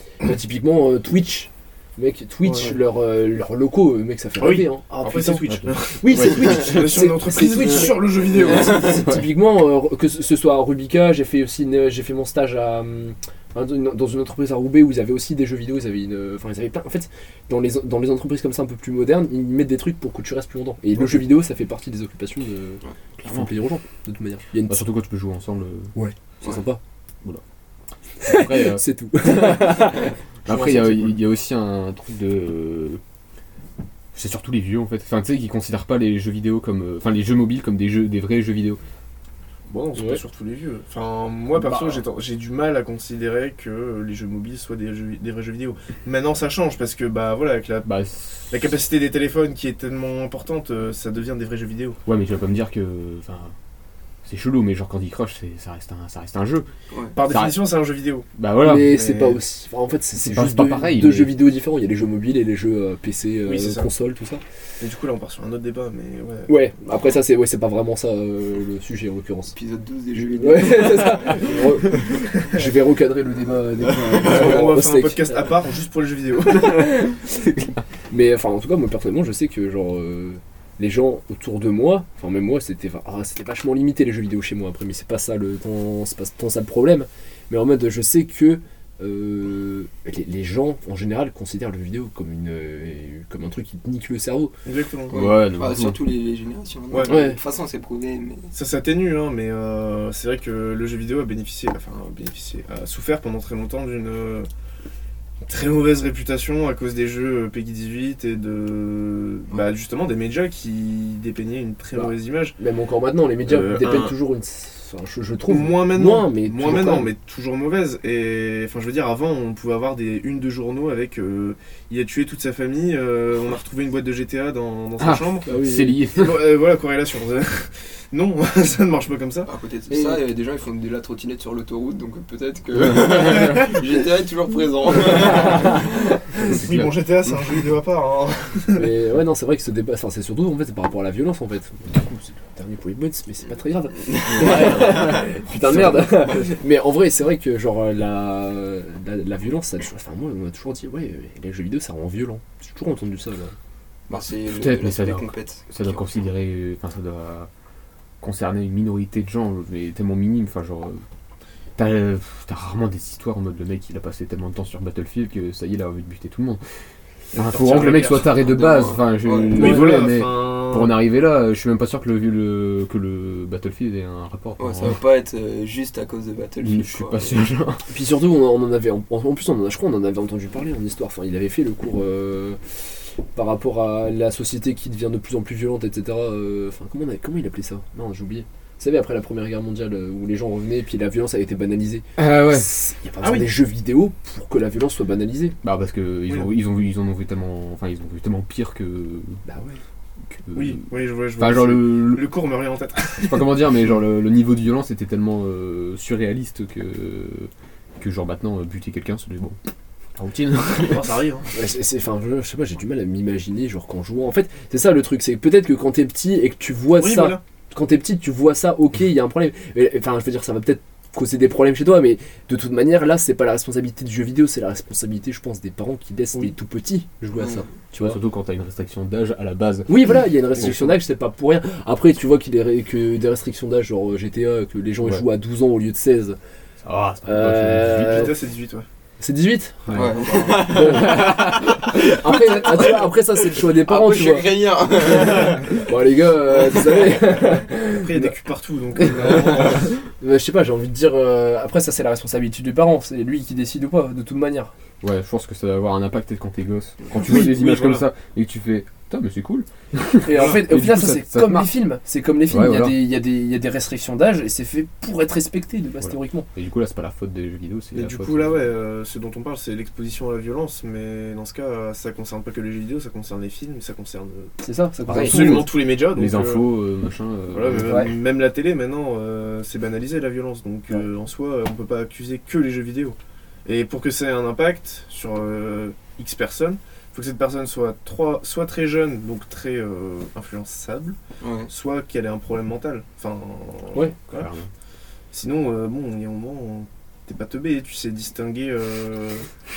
bah, typiquement euh, Twitch, mec, Twitch, Ouais, ouais. leurs euh, leurs locaux, euh, mec, ça fait Ah oui. rêver. Hein. Ah, en fait, putain. c'est Twitch. Oui, c'est Twitch. Twitch. C'est- Sur une entreprise c'est Twitch. sur le jeu vidéo. C'est- c'est typiquement, euh, que ce ce soit à Rubica, j'ai fait aussi, une- j'ai fait mon stage à, hum, un- une- dans une entreprise à Roubaix où ils avaient aussi des jeux vidéo, ils avaient une, enfin ils avaient plein. En fait, dans les dans les entreprises comme ça un peu plus modernes, ils mettent des trucs pour que tu restes plus longtemps. Et le Ok. Ah. jeu vidéo, ça fait partie des occupations de- qui font plaisir aux gens, de toute manière. Il y a une Bah, surtout quand tu peux jouer ensemble. euh, c'est sympa. Après, euh, C'est tout. Après, il y, a- il y a aussi un truc de. euh, C'est surtout les vieux en fait. Enfin, tu sais, qui considèrent pas les jeux vidéo comme. euh, Enfin, les jeux mobiles comme des jeux, des vrais jeux vidéo. Bon, on se Ouais. pas sur tous les vieux. Enfin, moi perso, Bah. j'ai ten- j'ai du mal à considérer que les jeux mobiles soient des, jeux- des vrais jeux vidéo. Maintenant, ça change parce que, bah voilà, avec la, Bah, c- la capacité des téléphones qui est tellement importante, euh, ça devient des vrais jeux vidéo. Ouais, mais tu vas pas me dire que. Enfin. C'est chelou, mais genre Candy Crush, c'est- ça reste, un, ça reste un jeu. Par Ça- définition, c'est un jeu vidéo. Bah voilà. mais mais- c'est pas aussi. enfin, en fait, c'est- c'est pas- juste pas deux, pareil, deux mais- jeux vidéo différents. Il y a les jeux mobiles et les jeux euh, PC, euh, Oui, c'est ça. console, tout ça. Et du coup, là, on part sur un autre débat, mais ouais. Ouais. Après ça, c'est ouais, c'est pas vraiment ça euh, le sujet en l'occurrence. Épisode 12 des jeux vidéo. Ouais, c'est ça. Re- Je vais recadrer le débat. euh, des fois, euh, on au va faire un steak. podcast à part juste pour les jeux vidéo. Mais enfin, en tout cas, moi personnellement, je sais que genre euh, les gens autour de moi, enfin même moi, c'était va- ah, c'était vachement limité les jeux vidéo chez moi. Après, mais c'est pas ça le tant, c'est pas tant ça le problème. Mais en mode, je sais que euh, les, les gens en général considèrent le jeu vidéo comme une euh, comme un truc qui te nique le cerveau. Exactement. Ouais, Enfin, non, non. Bah, surtout les, les générations. maintenant. Ouais. Ouais. De toute façon, c'est prouvé, mais Ça s'atténue, hein, mais euh, c'est vrai que le jeu vidéo a bénéficié, enfin, a bénéficié, a souffert pendant très longtemps d'une euh, très mauvaise réputation à cause des jeux PEGI 18 et de. Bah, justement, des médias qui dépeignaient une très Bah, mauvaise image. Même encore maintenant, les médias Euh, dépeignent un- toujours une. enfin, je, je trouve moins maintenant, moins, mais moins toujours maintenant, quand même. mais toujours mauvaise. Et enfin, je veux dire, avant, on pouvait avoir des une de journaux avec euh, il a tué toute sa famille, euh, on a retrouvé une boîte de GTA dans, dans sa Ah. chambre. Ah oui. C'est lié. Bon, euh, voilà, corrélation. non, ça ne marche pas comme ça. à côté de Et- ça, il y a des gens ils font de la trottinette sur l'autoroute, donc peut-être que j'étais toujours présent. C'est Oui, clair. bon, GTA, c'est un jeu vidéo à part. hein. Mais ouais, non, c'est vrai que ce débat, enfin, c'est surtout en fait c'est par rapport à la violence en fait. Du coup, c'est le dernier point bonus, mais c'est pas très grave. Putain de merde. mais en vrai, c'est vrai que genre la, la, la violence, ça, a toujours- enfin, moi, on m'a toujours dit, ouais, euh, les jeux vidéo ça rend violent. J'ai toujours entendu ça là. Bah, c'est le- Peut-être, mais ça l'aspect doit- compète. Ça doit considérer. Enfin, ça doit concerner une minorité de gens, mais tellement minime. Enfin, genre. euh, T'as euh, t'as rarement des histoires en mode le mec il a passé tellement de temps sur Battlefield que ça y est, il a envie de buter tout le monde. Enfin, faut vraiment que le mec soit taré de base. Enfin, je, Ouais. je- Oui, je- voilà, mais enfin, pour en arriver là, je suis même pas sûr que le, le- que le Battlefield ait un rapport. Ouais, ça Enfin, va pas être euh, juste à cause de Mm, Battlefield. je suis quoi. pas sûr. genre. Et Puis surtout, on, on en avait, en, en plus, on en a, je crois, on en avait entendu parler en histoire. Enfin, il avait fait le cours euh, par rapport à la société qui devient de plus en plus violente, etc. euh, Enfin, comment, on a- comment il appelait ça Non, j'ai oublié. Vous savez, après la Première Guerre mondiale, euh, où les gens revenaient et puis la violence a été banalisée. Ah Il n'y ouais. a pas Ah besoin oui. des jeux vidéo pour que la violence soit banalisée. Bah parce que ils ont, ils ont vu, ils en ont vu tellement, enfin ils ont vu tellement pire que. Bah ouais. que- Oui, oui, je vois. Je vois. Enfin genre le, le- Le cours me revient en tête. je sais pas comment dire, mais genre le, le niveau de violence était tellement euh, surréaliste que que genre maintenant euh, buter quelqu'un c'est bon. la Routine. ça arrive. hein. c'est, c'est- enfin, je, je sais pas, j'ai du mal à m'imaginer, genre, qu'en jouant. En fait, c'est ça le truc, c'est que peut-être que quand t'es petit et que tu vois Oui, ça, voilà. quand t'es petit, tu vois ça, ok, il y a un problème. Mais, Enfin, je veux dire, ça va peut-être causer des problèmes chez toi, mais de toute manière, là, c'est pas la responsabilité du jeu vidéo, c'est la responsabilité, je pense, des parents qui laissent Oui. les tout petits jouer à ça. Tu vois Surtout quand t'as une restriction d'âge à la base. Oui, voilà, il y a une restriction d'âge, c'est pas pour rien. Après, tu vois qu'il est, que des restrictions d'âge, genre euh, GTA, que les gens ils Ouais. jouent à 12 ans au lieu de 16. Ah, c'est pas Euh, Vita, c'est 18, ouais. C'est 18 Ouais. Ouais. Après, ah, tu vois, après ça, c'est le choix des parents, Après, tu Ah, je suis vois. craignard. Bon, les gars, euh, vous savez. Après, il y a bah. des culs partout, donc. euh, Euh, je sais pas, j'ai envie de dire. euh, après, ça, c'est la responsabilité du parent. C'est lui qui décide ou pas, de toute manière. Ouais, je pense que ça va avoir un impact peut-être quand t'es gosse. Quand tu Oui, vois des oui, images voilà. comme ça et que tu fais. "Putain, putain, mais c'est cool. Et en fait, Et au du final, coup, ça, ça- c'est ça te comme les marque. films. C'est comme les films. Ouais, il, y a voilà. des, il, y a des, il y a des restrictions d'âge et c'est fait pour être respecté de base Voilà. théoriquement. Et du coup, là, c'est pas la faute des jeux vidéo, c'est Mais la du faute coup, là, de- ouais, euh, ce dont on parle, c'est l'exposition à la violence, mais dans ce cas, ça concerne pas que les jeux vidéo, ça concerne les films, ça concerne euh, C'est ça, ça Pareil. Absolument. absolument tous les médias. donc, Les euh, infos, euh, machin. euh, voilà, mais même, Ouais. même la télé, maintenant, euh, c'est banalisé la violence, donc euh, en soi, on peut pas accuser que les jeux vidéo. Et pour que ça ait un impact sur euh, X personnes, faut que cette personne soit, trois, soit très jeune, donc très euh, influençable, Ouais. soit qu'elle ait un problème mental. Enfin, Ouais. voilà. clairement. Sinon, euh, bon, il y a un moment, t'es pas teubé, tu sais distinguer euh,